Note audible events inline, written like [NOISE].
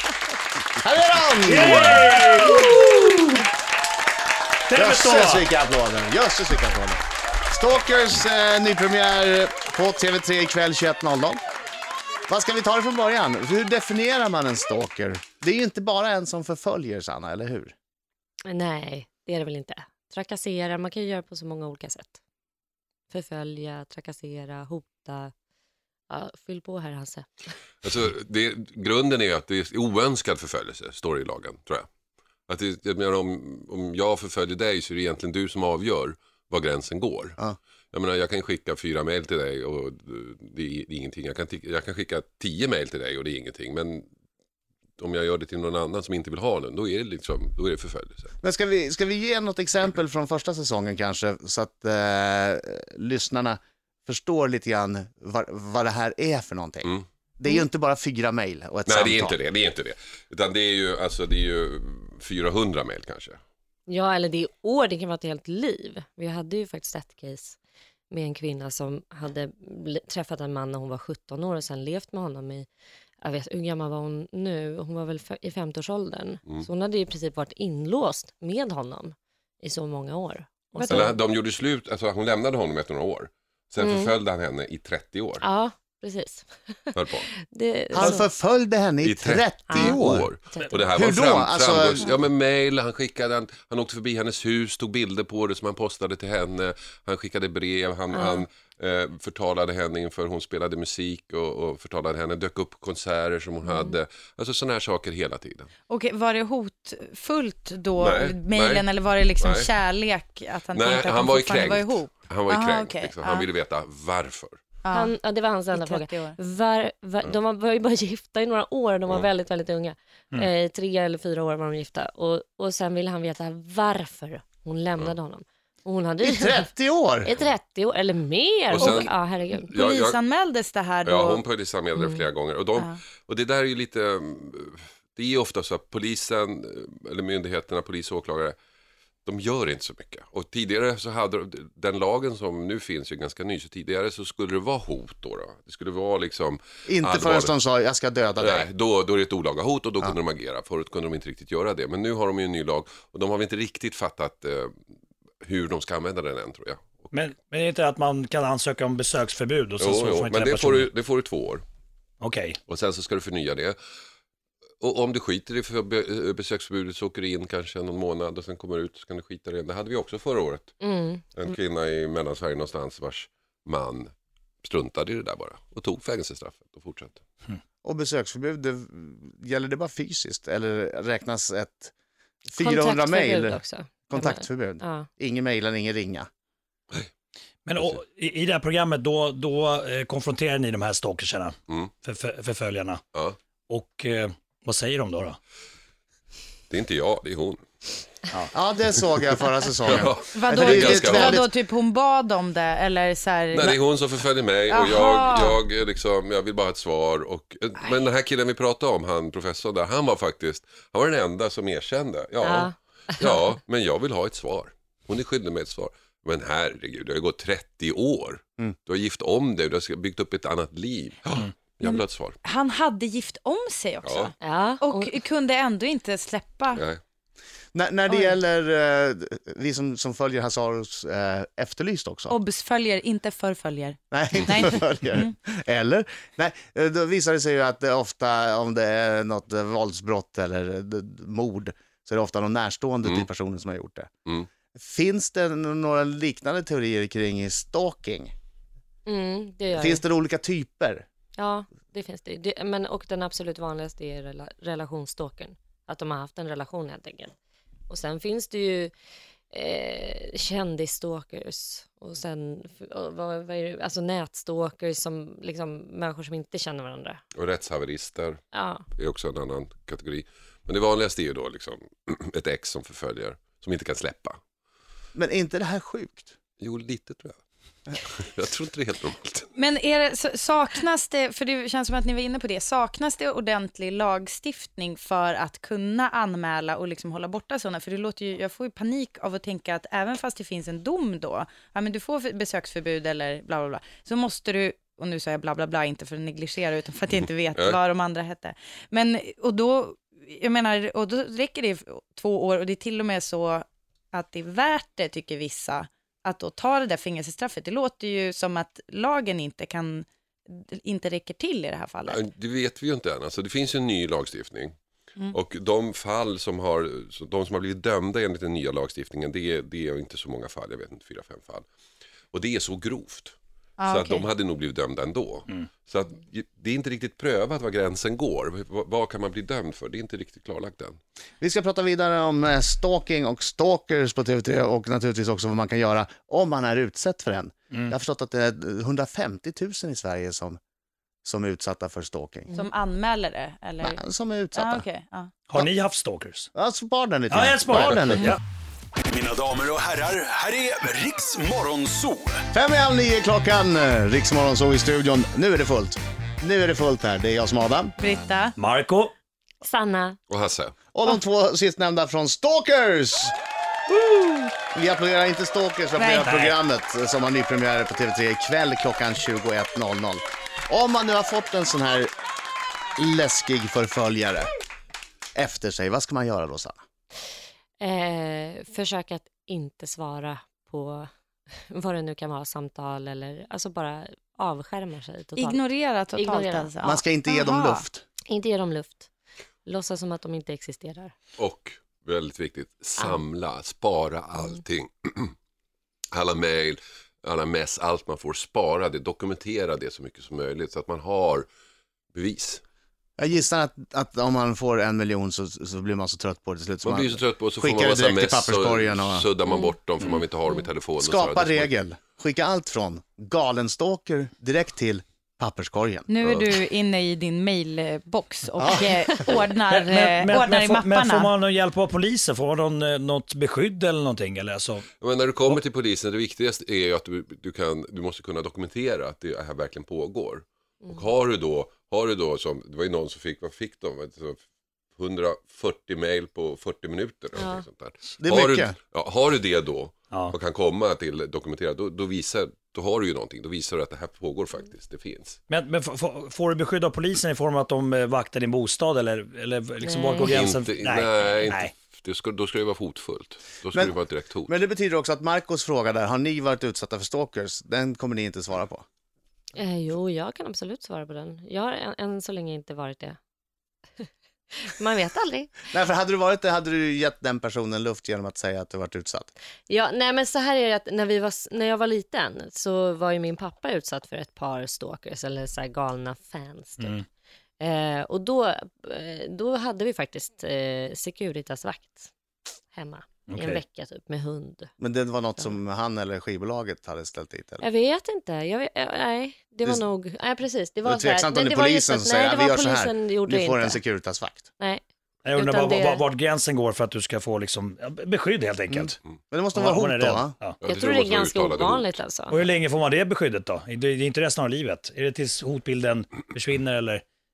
Här är han! Jösses Tävetoa! vilka applåder! Jösses vilka applåder! Stalkers eh, nypremiär på TV3 ikväll 21.00. Vad ska vi ta det från början? Hur definierar man en stalker? Det är ju inte bara en som förföljer, Sanna, eller hur? Nej, det är det väl inte. Trakassera, man kan ju göra på så många olika sätt. Förfölja, trakassera, hota. Ja, fyll på här Hasse. Alltså, det, grunden är att det är oönskad förföljelse, står det i lagen, tror jag. Att det, jag menar, om, om jag förföljer dig så är det egentligen du som avgör var gränsen går. Ja. Jag menar, jag kan skicka fyra mejl till dig och eh, det är, det är ingenting. Jag kan, ti- jag kan skicka tio mejl till dig och det är ingenting. Men om jag gör det till någon annan som inte vill ha den, då är det liksom, då är det förföljelse. Men ska vi, ska vi ge något exempel från första säsongen kanske, så att eh, lyssnarna förstår lite grann vad, vad det här är för någonting? Det är ju inte bara fyra mejl och ett Mm. Nej, samtal. det är inte det, det är inte det. Utan det är ju, alltså det är ju 400 mejl kanske. Ja, eller det är år, det kan vara ett helt liv. Vi hade ju faktiskt ett case med en kvinna som hade bl- träffat en man när hon var 17 år och sen levt med honom i, jag vet, hur gammal var hon nu? Hon var väl f- i 50-årsåldern. Så hon hade ju i princip varit inlåst med honom i så många år. Och sen, Eller de gjorde slut, alltså hon lämnade honom efter några år. Sen Mm. förföljde han henne i 30 år. ja, precis. Höll på. Det, Han så- förföljde henne i 30 år. Och det här Hur var då? fram, Alltså- framgångs- Ja men mail, han skickade, han, han åkte förbi hennes hus, tog bilder på det som han postade till henne. Han skickade brev, han, han eh, förtalade henne inför hon spelade musik och, och förtalade henne, dök upp på konserter som hon Mm. hade. Alltså sådana här saker hela tiden. Okej, var det hotfullt då, Nej, mejlen, nej, eller var det liksom nej. kärlek? Att han Nej, tänkte att han han var ju fortfarande kränkt. var ihop? Han var ju Aha, kränkt, okej. liksom. han Ja. ville veta varför. Han, ja, det var hans enda I fråga. 30 år. Var, var, de var, var ju bara [LAUGHS] gifta i några år, de var väldigt, väldigt unga. Eh, tre eller fyra år var de gifta. Och, och sen ville han veta varför hon lämnade honom. Och hon hade I 30 år! [LAUGHS] I 30 år, eller mer. Och sen- Och- ja, herregud. Jag- jag- Polisanmäldes det här då? Mm. Ja, hon polisanmälde det flera gånger. Och, de, Ja. och det där är ju lite, mm, det är ju ofta så att polisen, eh, eller myndigheterna, polis och åklagare, de gör inte så mycket. Och tidigare så hade de- den lagen som nu finns ju ganska ny, så tidigare så skulle det vara hot då. då. Det skulle vara liksom Inte förrän allvarligt. de sa jag ska döda dig. Nej, då, då är det ett olaga hot och då kunde de agera. Förut kunde de inte riktigt göra det. Men nu har de ju en ny lag och de har väl inte riktigt fattat eh, hur de ska använda den än tror jag. Och, Men, men det är inte att man kan ansöka om besöksförbud och så, jo, så får jo, man inte men träffa det får, personer. du, det får du två år. Okej. Och sen så ska du förnya det. Och om du skiter i för be- eh, besöksförbudet så åker du in kanske någon månad och sen kommer du ut så kan du skita i det igen. Det hade vi också förra året. Mm. En kvinna i Mellansverige någonstans vars man struntade i det där bara och tog fängelsestraffet och fortsatte. Och besöksförbud, det, gäller det bara fysiskt eller räknas ett 400 Kontaktförbud mejl? också. Kontaktförbud. Ja. Ingen mejla, ingen ringa. Men och, i, i det här programmet då, då eh, konfronterar ni de här stalkersarna, Mm. för, för, förföljarna. Ja, Och eh, vad säger de då? då? det är inte jag, det är hon. Ja, det såg jag [LAUGHS] förra säsongen. Ja. Vadå, Det är ganska vadå, vanligt. typ hon bad om det eller så här, Nej, det är hon som förföljer mig och jag, Aha. jag, är liksom, jag vill bara ha ett svar. Och, men den här killen vi pratade om, han professorn där, han var faktiskt, han var den enda som erkände. Ja, [LAUGHS] ja men jag vill ha ett svar. Hon är skyldig mig ett svar. Men herregud, det har ju gått 30 år. Du har gift om dig, du har byggt upp ett annat liv. Ja, Jag vill ha ett svar. han hade gift om sig också. Ja. Och, kunde ändå inte släppa. Nej. När, när det Oj. gäller eh, vi som, som följer Hasaros eh, Efterlyst också. Obs, följer, inte förföljer. Nej, inte Nej. följer. Eller? Nej, eh, då visar det sig ju att det ofta, om det är något eh, våldsbrott eller eh, d- mord, så är det ofta någon närstående till personen som har gjort det. Mm. Finns det n- några liknande teorier kring stalking? Mm, det gör Finns det. det olika typer? Ja, det finns det. det men, och den absolut vanligaste är rela, relationsstalkern. Att de har haft en relation helt enkelt. Och sen finns det ju eh, kändisstalkers och sen och vad, vad är det? Alltså nätstalkers som liksom människor som inte känner varandra. Och rättshaverister Ja, är också en annan kategori. Men det vanligaste är ju då liksom [CLEARS THROAT] ett ex som förföljer, som inte kan släppa. Men är inte det här sjukt? Jo, lite tror jag. Jag tror inte det är helt normalt. Men är det, s- saknas det, för det känns som att ni var inne på det, saknas det ordentlig lagstiftning för att kunna anmäla och liksom hålla borta sådana? För det låter ju, jag får ju panik av att tänka att även fast det finns en dom då, ja men du får för- besöksförbud eller bla bla bla, så måste du, och nu sa jag bla bla bla, inte för att negligera utan för att jag inte vet Ja. vad de andra hette. Men, och då, jag menar, och då räcker det två år och det är till och med så att det är värt det tycker vissa att då ta det där fängelsestraffet. Det låter ju som att lagen inte kan inte räcker till i det här fallet. Det vet vi ju inte än. Alltså, det finns ju en ny lagstiftning. Mm. Och de fall som har, så de som har blivit dömda enligt den nya lagstiftningen, det är, det är inte så många fall, jag vet inte, fyra, fem fall. Och det är så grovt. Ah, så okej. att de hade nog blivit dömda ändå. Så att det är inte riktigt prövat var gränsen går. V- vad kan man bli dömd för? Det är inte riktigt klarlagt än. Vi ska prata vidare om eh, stalking och stalkers på TV3 och naturligtvis också vad man kan göra om man är utsatt för en. Jag har förstått att det är 150 000 i Sverige som, som är utsatta för stalking. Som anmäler det eller? Nej, Som är ah, utsatta. okej, ja. Har ni haft stalkers? Ja, spar den lite. Ja, grann. jag sparar Spar den lite. Ja. Mina damer och herrar, här är Riks Morgonzoo. Fem i halv nio är klockan, eh, Riksmorgon så i studion. Nu är det fullt. Nu är det fullt här. Det är jag som är Adam. Mm. Britta, Marco, Sanna, Och Hasse, Och de två sistnämnda från Stalkers! Vi applåderar inte Stalkers, vi applåderar Nej. programmet som har nypremiär på TV3 ikväll klockan 21.00. Om man nu har fått en sån här läskig förföljare efter sig, vad ska man göra då Sanna? eh, försök att inte svara på [LAUGHS] vad det nu kan vara, samtal eller alltså bara avskärma sig totalt. ignorera totalt Ignorera. alltså. Man ska inte ge dem Aha. luft. inte ge dem luft. Låtsas som att de inte existerar. och väldigt viktigt, samla, spara Mm. allting. [CLEARS THROAT] Alla mejl, alla mess, allt man får, spara det, dokumentera det så mycket som möjligt så att man har bevis. Jag gissar att, att om man får en miljon så, så blir man så trött på det till slut. Man blir ju så trött på och så får skickar man det massa direkt till mess papperskorgen och- Mm. och suddar man bort dem för man vill inte ha dem i telefonen. och så Skapa här. Det är så- regel. Skicka allt från galenstalker direkt till papperskorgen. Nu är du inne i din mailbox och eh, [LAUGHS] ordnar, eh, ordnar i får, men får mapparna. man någon hjälp av polisen? Får man någon, eh, något beskydd eller någonting? Eller alltså, Ja, Men när du kommer till polisen, det viktigaste är ju att du, du, kan, du måste kunna dokumentera att det här verkligen pågår. Mm. Och har du då, har du då som, det var ju någon som fick, vad fick de? Alltså, 140 mejl på 40 minuter. eller någonting sånt där. Det är har, du, mycket. ja, har du det då Ja. och kan komma till dokumentera, då, då, visar, då har du ju någonting. Då visar du att det här pågår faktiskt, det finns. men men f- f- får du beskydd av polisen i form av att de eh, vaktar din bostad eller, eller liksom Nej. var går gränsen? Inte, nej, Inte, det ska, då ska det vara hotfullt. Då ska Men- det vara ett direkt hot. Men det betyder också att Marcos fråga där, har ni varit utsatta för stalkers? Den kommer ni inte svara på. Eh, jo, jag kan absolut svara på den. Jag har än, än så länge inte varit [LAUGHS] det. Man vet aldrig. Nej, för hade du varit det hade du gett den personen luft genom att säga att du varit utsatt. Ja, nej, men så här är det att när, vi var, s- när jag var liten så var ju min pappa utsatt för ett par stalkers eller så här galna fans. Typ. Mm. Eh, och då, eh, då hade vi faktiskt eh, Securitas-vakt hemma i en Okej. vecka typ med hund. Men det var något som han eller skivbolaget hade ställt dit. Eller? Jag vet inte. Jag vet, eh, nej, det var Det- nog... Nej, precis. Det Det var, var så här- tveksamt nej, om det det är var just polisen att- som säger, nej, vi det gör var så här, polisen gjorde du får inte. en Securitasvakt. Nej. Jag undrar bara Utan det- var, vart gränsen går för att du ska få liksom, ja, beskydd helt enkelt. Men det måste Om Mm. vara man- om man hot då, rädd. va? Ja. Ja, Jag, tror det är måste vara ganska uttalade hot. ovanligt alltså. Och hur länge får man det beskyddet då? Det det är inte resten av livet. Är det tills hotbilden försvinner eller?